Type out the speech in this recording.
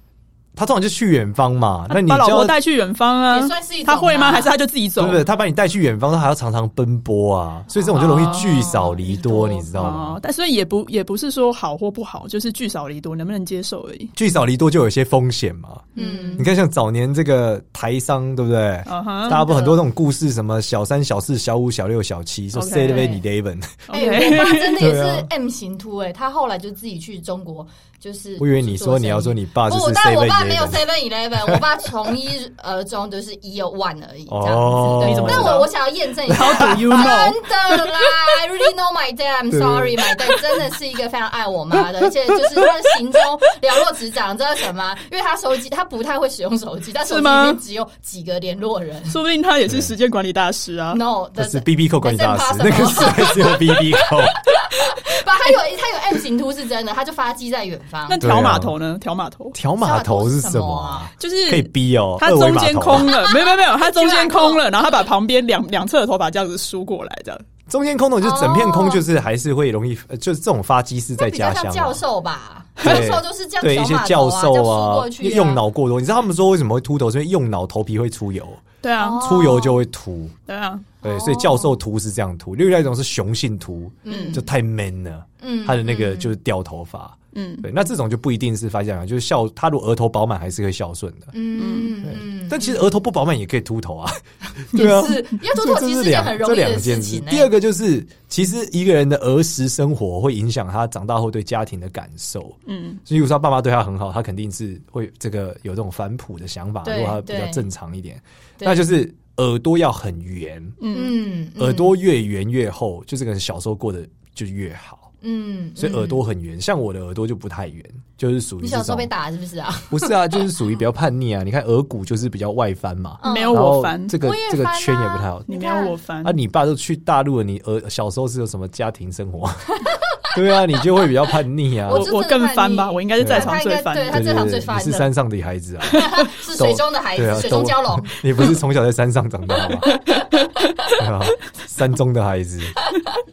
他通常就去远方嘛，啊那你把老就婆要带去远方也啊？算是一种他会吗？吧还是他就自己对走？不对？他把你带去远方，他还要常常奔波啊，所以这种就容易聚少离多，哦你知道吗？哦，但所以也不也不是说好或不好，就是聚少离多，能不能接受而已。聚少离多就有一些风险嘛。嗯你看，像早年这个台商，对不对？啊大哈家不很多那种故事，什么小三、小四、小五、小六、小七，说 OK Seven Eleven，哎、我爸，OK，真的也对是啊 M 型秃哎、他后来就自己去中国，就是我以为你说你要说你你爸就是不，但 Seven 哦我爸没有 Eleven， Seven Eleven，我爸从一而终就是一 one 而已这样哦子。对你怎么知但道我我想要验证一下 How do you know？真的啦，I really know my dad，I'm sorry my dad 真的是一个非常爱我妈的，而且就是他的行踪寥落指掌，知道什么？因为他手机他不太会使用手机，但手是机里吗面只有几个联络人。说不定他也是时间管理大师啊。 No，那是 that's- B B 扣管理大师， That's 那 impossible 个时 代只有 B B 扣。不，他有他有 M 型秃是真的，他就发迹在远方啊那。条码头呢？条码头条码头是什么啊？就是可以逼哦，它二维中码间头空 了，没有没有没有，它中间空了，然后他把旁边两两侧的头发这样子梳过来，这样哦中间空洞就是整片空，就是还是会容易，呃就是这种发机是在比较家像乡教啊。授吧，教 对授就是这样对一走些码头教啊，授啊，啊过，去啊用脑过多。你知道他们说为什么会秃头？是因为用脑头皮会出油，对啊哦出油就会秃。对啊，对，哦所以教授秃是这样秃。另外一种是雄性秃，嗯就太 man 了，嗯他的那个就是掉头发。嗯，对，那这种就不一定是发际上，就是孝，他如果额头饱满还是会孝顺的。嗯嗯但其实额头不饱满也可以秃 头啊，对啊，是，因为秃这头 这其是实是件两很这容易两的事件事情、。欸。第二个就是，其实一个人的儿时生活会影响他长大后对家庭的感受。嗯，所以，如果他爸妈对他很好，他肯定是会这个有这种反哺的想法。对如果他比较对正常一点，对那就是耳朵要很圆，嗯，嗯耳，朵越圆越厚，就这个人小时候过得就越好。嗯，所以耳嗯。朵很圆，像我的耳朵就不太圆，就是属于你这小时候种被打是不是啊？不是啊，就是属于比较叛 逆啊。你看耳骨就是比较外翻嘛，嗯没有然我后烦，这个我也这个翻啊圈也不太好。你你没看有我烦啊，，你爸都去大陆了，你呃小时候是有什么家庭 生活？对啊，你就会比较叛逆啊。我我就我真更的叛翻吧，逆我应该是在场最翻对的他对正常对最对，烦你的是山上的孩子啊，是水中的孩对啊子，，水中懂蛟 龙。。你不是从小在山上长大吗？ 对啊，山中的孩 子，